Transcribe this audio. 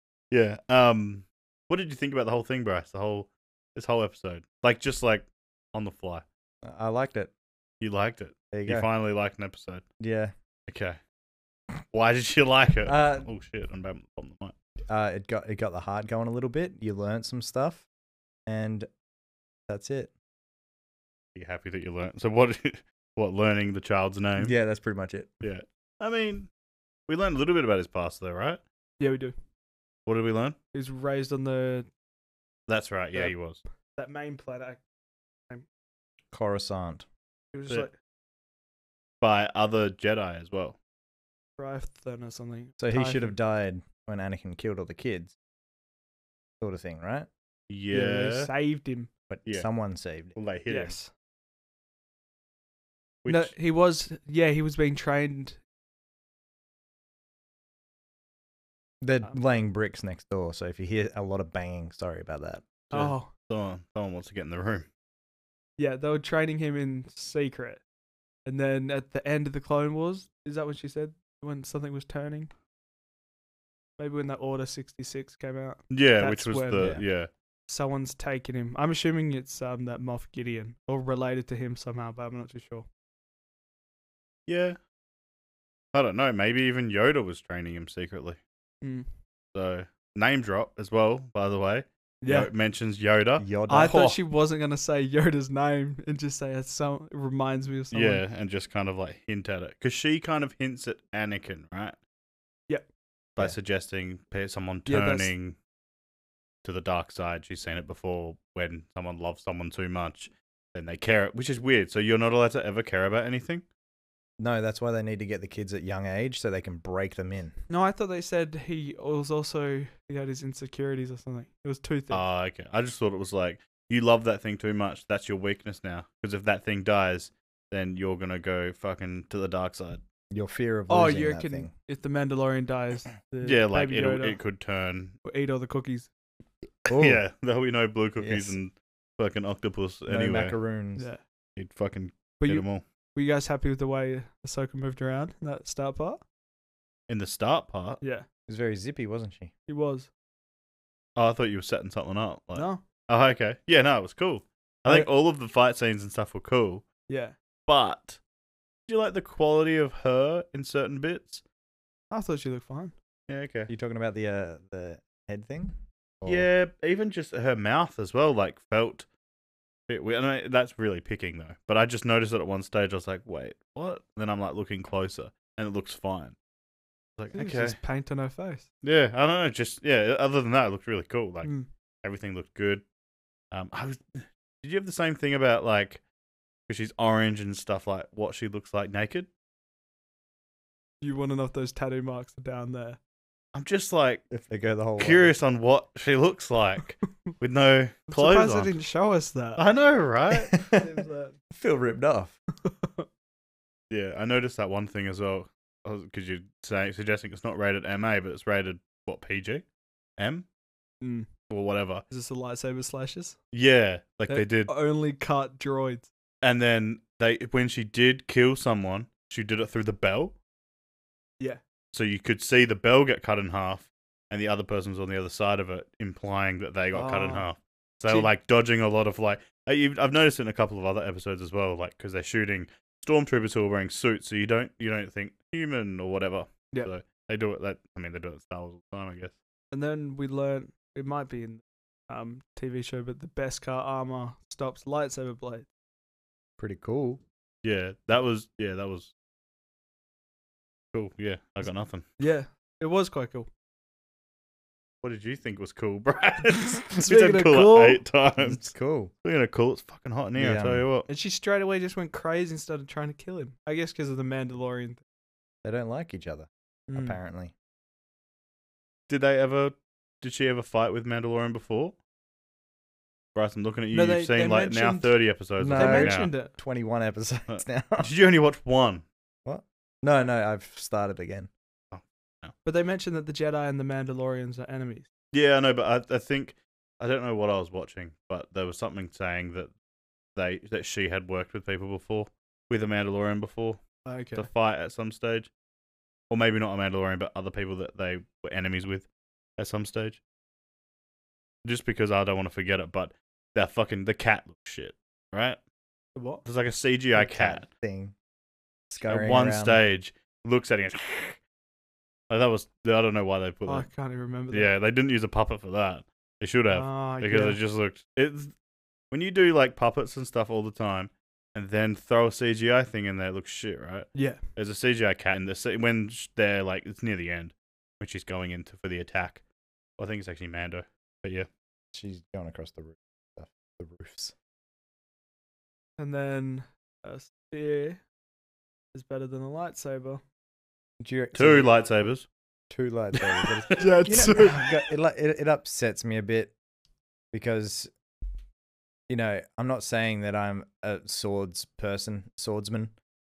yeah. Um. What did you think about the whole thing, Bryce? The whole this whole episode, like just like on the fly, I I liked it. you liked it. There you, You go. finally liked an episode. yeah. Okay. Why did you like it? Uh, oh shit! I'm bam- on the mic. Uh, it got it got the heart going a little bit. You learnt some stuff, and that's it. Are you happy that you learned? So what? What learning the child's name? Yeah, that's pretty much it. Yeah. I mean, we learned a little bit about his past, though, right? yeah, we do. What did we learn? He was raised on the That's right. Yeah, Uh, he was. that main planet. Coruscant. He was Yeah. just like By other Jedi as well. Rython or something. So he should Typhon. have died when Anakin killed all the kids, sort of thing, right? Yeah. they saved him. But Yeah. someone saved him. Well, they hit him. yes. Which, No, he was. Yeah, he was being trained. They're Um, laying bricks next door, so if you hear a lot of banging, sorry about that. Yeah. Oh, someone, someone wants to get in the room. yeah, they were training him in secret, and then at the end of the Clone Wars, is that what she said? When something was turning. Maybe when that Order sixty six came out, Yeah, which That's was when- the yeah. someone's taken him. I'm assuming it's um that Moff Gideon or related to him somehow, but I'm not too sure. yeah I don't know. Maybe even Yoda was training him secretly. Mm. So name drop as well. By the way, Yeah, Yo- mentions Yoda. Yoda. I Oh. thought she wasn't gonna say Yoda's name and just say it's some it reminds me of someone. Yeah, and just kind of like hint at it because she kind of hints at Anakin, right? Yep. By Yeah. suggesting pe- someone Yeah, that's- turning to the dark side. She's seen it before when someone loves someone too much, then they care. Which is weird. So you're not allowed to ever care about anything. No, that's why they need to get the kids at young age so they can break them in. No, I thought they said he was also he had his insecurities or something. It was two things. Ah, okay. I just thought it was like you love that thing too much. That's your weakness now. Because if that thing dies, then you're gonna go fucking to the dark side. Your fear of Oh, losing you that can. thing. If the Mandalorian dies, the Yeah, like Baby it'll, Yoda Oh. it could turn. will eat all the cookies. Ooh, Yeah, there'll be no blue cookies Yes. and fucking octopus no anywhere. macaroons. Yeah. He'd fucking But get you, them all. were you guys happy with the way Ahsoka moved around in that start part? In the start part, Yeah, She was very zippy, wasn't she? it was. oh, I thought you were setting something up. Like, No. Oh, okay. Yeah, no, it was cool. I I- think all of the fight scenes and stuff were cool, Yeah. but do you like the quality of her in certain bits? I thought she looked fine. Yeah, okay. you talking about the uh, the head thing? Or- Yeah, even just her mouth as well, like felt. a Bit weird. I know that's really picking though, but I just noticed it at one stage. I was like, "Wait, what?" Then I'm like looking closer, and it looks fine. I was It like, was okay, just paint on her face. yeah, I don't know, just yeah. Other than that, it looked really cool. Like Mm. everything looked good. Um, I was. Did you have the same thing about like, because she's orange and stuff like what she looks like naked? You want to know if those tattoo marks are down there? I'm just like If they go the whole way. curious on what she looks like with no Oh, I'm clothes surprised they on. didn't show us that. I know, right? It was uh, that- Feel ripped off. yeah, I noticed that one thing as well. Because you're saying suggesting it's not rated MA, but it's rated what PG, M Mm. or whatever. Is this the lightsaber slashes? Yeah, like they They- did. Only cut droids. And then they when she did kill someone, she did it through the bell. Yeah. So you could see the bell get cut in half, and the other person was on the other side of it, implying that they got cut in Ah. half. So they were See- like dodging a lot of like. I- you've- I've noticed in a couple of other episodes as well, like because they're shooting stormtroopers who are wearing suits, so you don't you don't think human or whatever. Yeah. So they do it. That I mean, they do it in Star Wars all the time, I guess. And then we learn it might be in um TV show, but the best car armor stops lightsaber blades. Pretty cool. Yeah, that was yeah, that was cool. Yeah, I got nothing. Yeah, it was quite cool. What did you think was cool, Brad? You Speaking said of cool, cool- eight times. It's cool. Speaking of cool, it's fucking hot in here. I Yeah. tell you what. And she straight away just went crazy and started trying to kill him. I guess because of the Mandalorian. Thing. They don't like each other, Mm, Hmm. apparently. Did they ever? Did she ever fight with Mandalorian before? Bryce, I'm looking at you. No, You've they- seen they like now mentioned- 30 episodes. No. of They it now. mentioned it. 21 episodes now. Did you only watch one? no, no, I've started again. But they mentioned that the Jedi and the Mandalorians are enemies. Yeah, I know, but I, I think I don't know what I was watching, but there was something saying that they that she had worked with people before, with a Mandalorian before Okay. to fight at some stage, or maybe not a Mandalorian, but other people that they were enemies with at some stage. Just because I don't want to forget it, but that fucking the cat looks shit, right? what? There's like a CGI The cat thing. at scurrying one around. stage looks at it. And goes, like, that was I don't know why they put Oh, I that. can't even remember. That. Yeah, they didn't use a puppet for that. They should have Oh, Ah, because yeah. it just looked. It's when you do like puppets and stuff all the time, and then throw a CGI thing in there, it looks shit, right? yeah. There's a CGI cat in this when sh- they're like it's near the end when she's going into for the attack. I think it's actually Mando, but yeah, She's going across the roof. Stuff. The roofs. And then a spear is better than a lightsaber. Do you- two lightsabers. Two lightsabers. but it's- You know, go- it, like- it, it upsets me a bit because you know i'm not saying that i'm a swords person swordsman